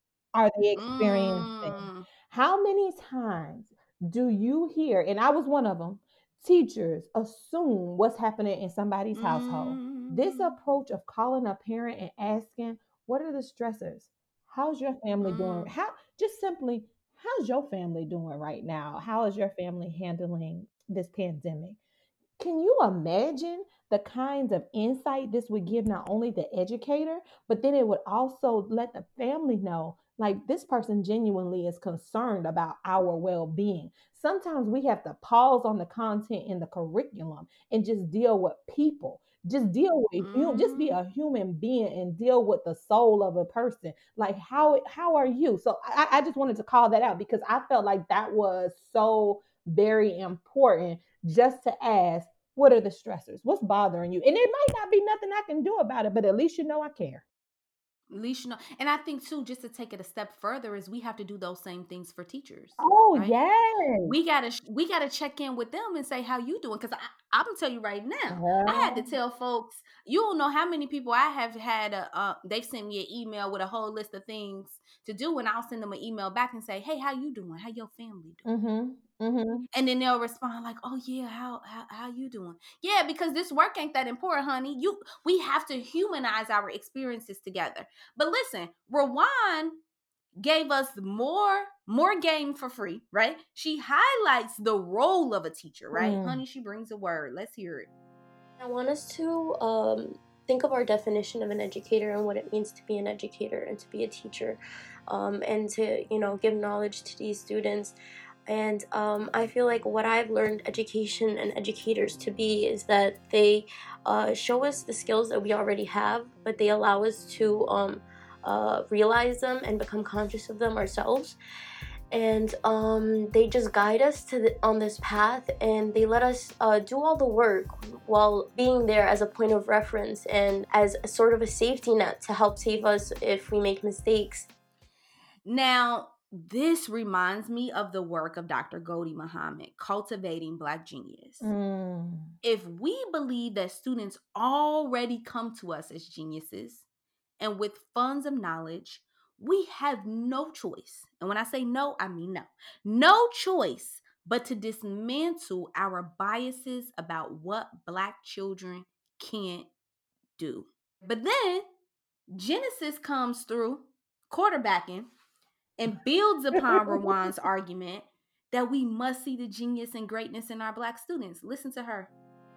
are they experiencing? Mm. How many times do you hear, and I was one of them, teachers assume what's happening in somebody's mm. household? This mm. approach of calling a parent and asking, what are the stressors? How's your family mm. doing? How just simply, how's your family doing right now? How is your family handling this pandemic? Can you imagine the kinds of insight this would give not only the educator, but then it would also let the family know like this person genuinely is concerned about our well-being. Sometimes we have to pause on the content in the curriculum and just deal with people. Just deal with you, just be mm-hmm. a human being and deal with the soul of a person. Like how how are you? So I, I just wanted to call that out because I felt like that was so very important just to ask, what are the stressors? What's bothering you? And it might not be nothing I can do about it, but at least you know I care. At least you know. And I think too, just to take it a step further, is we have to do those same things for teachers. Oh right? yes. We gotta we gotta check in with them and say how you doing. Cause I, I'm gonna tell you right now. I had to uh-huh. tell folks, you don't know how many people I have had a uh, they've sent me an email with a whole list of things to do, and I'll send them an email back and say, Hey, how you doing? How your family doing? Mm-hmm. Mm-hmm. And then they'll respond like, "Oh yeah, how, how how you doing?" Yeah, because this work ain't that important, honey. You we have to humanize our experiences together. But listen, Rawan gave us more more game for free, right? She highlights the role of a teacher, right? Mm. Honey, she brings a word. Let's hear it. I want us to um, think of our definition of an educator and what it means to be an educator and to be a teacher, um, and to you know give knowledge to these students. And um, I feel like what I've learned education and educators to be is that they uh, show us the skills that we already have, but they allow us to um, uh, realize them and become conscious of them ourselves. And um, they just guide us to the, on this path, and they let us uh, do all the work while being there as a point of reference and as a sort of a safety net to help save us if we make mistakes. Now, this reminds me of the work of Dr. Gholdy Muhammad, Cultivating Black Genius. Mm. If we believe that students already come to us as geniuses and with funds of knowledge, we have no choice. And when I say no, I mean no. No choice but to dismantle our biases about what Black children can't do. But then Genesis comes through quarterbacking and builds upon Rawan's argument that we must see the genius and greatness in our black students. Listen to her.